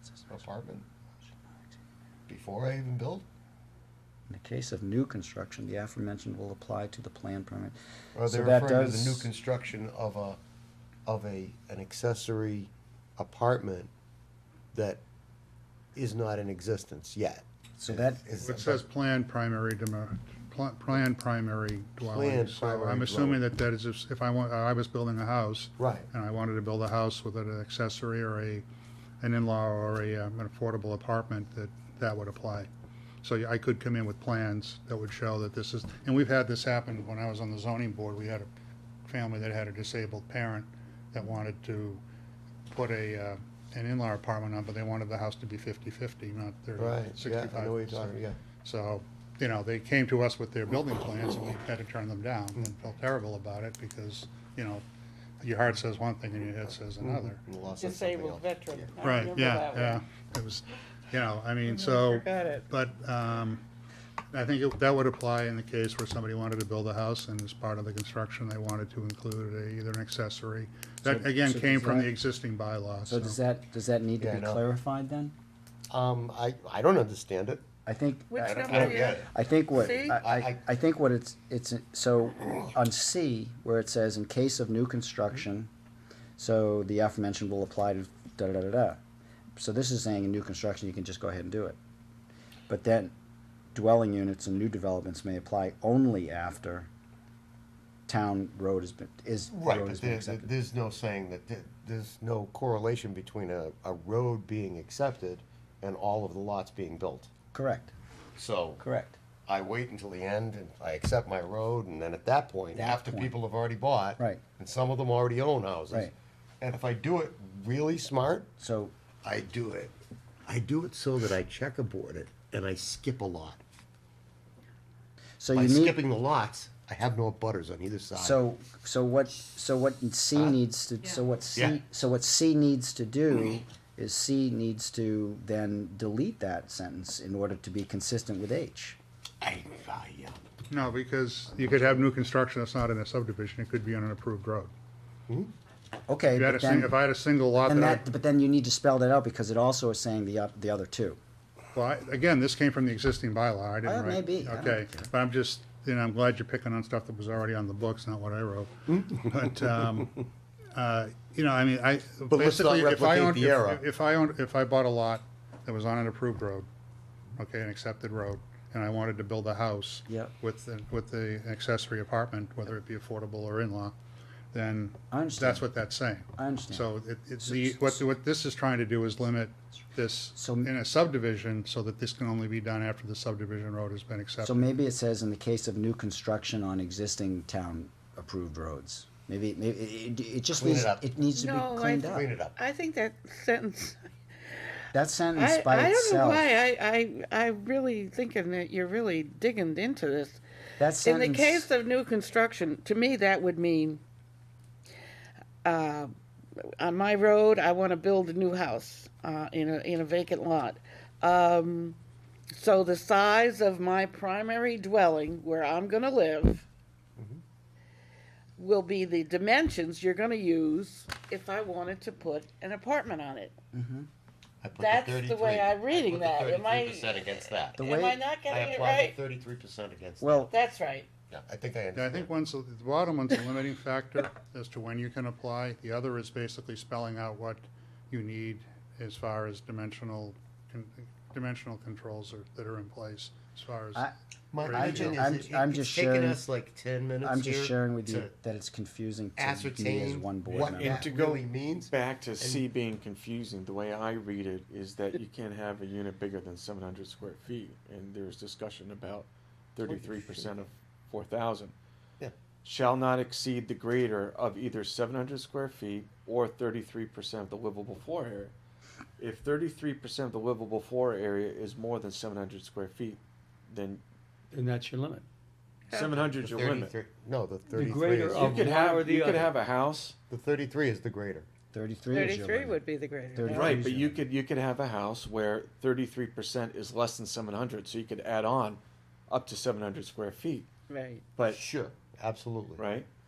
apartment. Before I even build? In the case of new construction, the aforementioned will apply to the plan permit. Or So they're that referring to the does- new construction of a, of a, an accessory apartment that is not in existence yet. So that, Is- It says plan primary, demo- pla- plan primary dwelling, Planned so primary I'm dwelling. assuming that that is, if if I want, I was building a house. Right. And I wanted to build a house with an accessory or a, an in-law or a, um, an affordable apartment, that, that would apply. So yeah, I could come in with plans that would show that this is, and we've had this happen when I was on the zoning board, we had a family that had a disabled parent that wanted to put a, uh, an in-law apartment on, but they wanted the house to be fifty-fifty, not thirty, Right, yeah, sixty-five. I know what you're talking, yeah. So, you know, they came to us with their building plans and we had to turn them down and felt terrible about it because, you know, your heart says one thing and your head says Mm-hmm. another. And Mm, lost on something disabled else. veteran. I Right, remember yeah, that one. yeah. It was, you know, I Mm-hmm. mean, so, Forgot it. but, um, I think it- that would apply in the case where somebody wanted to build a house and as part of the construction, they wanted to include a- either an accessory. That, So- again, so came does from the that- existing bylaw, so so. does that, does that need to Yeah, I be know. clarified then? Um, I, I don't understand it. I think. Which I- number I don't is get it? it. I think what, I, See? I, I think what it's, it's, so on C, where it says in case of new construction, so the aforementioned will apply to da da da da da. So this is saying in new construction, you can just go ahead and do it. But then dwelling units and new developments may apply only after town road has been, is, Right, road but has been there's, accepted. there's no saying that, th- there's no correlation between a, a road being accepted and all of the lots being built. Correct, So correct. I wait until the end and I accept my road and then at that point, That after point. people have already bought. Right. And some of them already own houses. Right. And if I do it really smart, So, I do it. I do it so that I checkerboard it and I skip a lot. so you By need. skipping the lots, I have no butters on either side. So, so what, so what C needs to, so what Yeah. C, so what C needs to do is C needs to then delete that sentence in order to be consistent with H. I, I, yeah. No, because you could have new construction that's not in a subdivision, it could be on an approved road. Okay, If you had a, but sing- then, if I had a single lot and that I. that, but then you need to spell that out because it also is saying the, oth- the other two. Well, I- again, this came from the existing bylaw, I Well, didn't Oh, it write. may be. I don't Okay, care. but I'm just, you know, I'm glad you're picking on stuff that was already on the books, not what I wrote. But, um, uh, you know, I mean, I, let's not basically, if I replicate owned, the error. if- if I owned, if I bought a lot that was on an approved road, okay, an accepted road, and I wanted to build a house. Yeah. With, the- with the accessory apartment, whether it be affordable or in-law, then I understand. that's what that's saying. I understand. So it, it's the, what, what this is trying to do is limit this So- in a subdivision so that this can only be done after the subdivision road has been So accepted. maybe it says in the case of new construction on existing town approved roads. Maybe, maybe, it, it- it just Clean needs, it up. it needs to No, be I cleaned think- up. Clean it up. I think that sentence, That sentence I, by I don't know itself, why, I, I, I really thinking that you're really digging into this. that In sentence. the case of new construction, to me, that would mean, uh, on my road, I want to build a new house, uh, in a, in a vacant lot. Um, so the size of my primary dwelling where I'm going to live Mm-hmm. will be the dimensions you're going to use if I wanted to put an apartment on it. I put That's the way 33 I'm reading I that. put Am I? 33% against that. The Am way- I not I getting it applied right? the thirty-three percent against. Well, That's right. that. Yeah, I think I Yeah, I understand. think one's, the bottom one's a limiting factor as to when you can apply. The other is basically spelling out what you need as far as dimensional, con- dimensional controls are, that are in place as far as. I- My, Right. my I'm- thing is, I'm- it- it- I'm it's just taken sharing- us like ten minutes I'm just here sharing with you to that it's confusing to me as ascertain one board what member. that to go- really means. Back to C being confusing, the way I read it is that you can't have a unit bigger than seven hundred square feet, and there's discussion about thirty-three percent of four thousand. Yeah. Shall not exceed the greater of either seven hundred square feet or thirty-three percent of the livable floor area. If thirty-three percent of the livable floor area is more than seven hundred square feet, then And that's your limit. seven hundred is your limit. 33 No, the thirty-three greater is, of- You could one or have, the you could other. have a house the thirty-three is the greater. Thirty-three is your Thirty-three limit. would be the greater. Thirty- number. Right, but Easier. you could, you could have a house where thirty-three percent is less than seven hundred, so you could add on up to seven hundred square feet, Right. but, Sure, absolutely. right?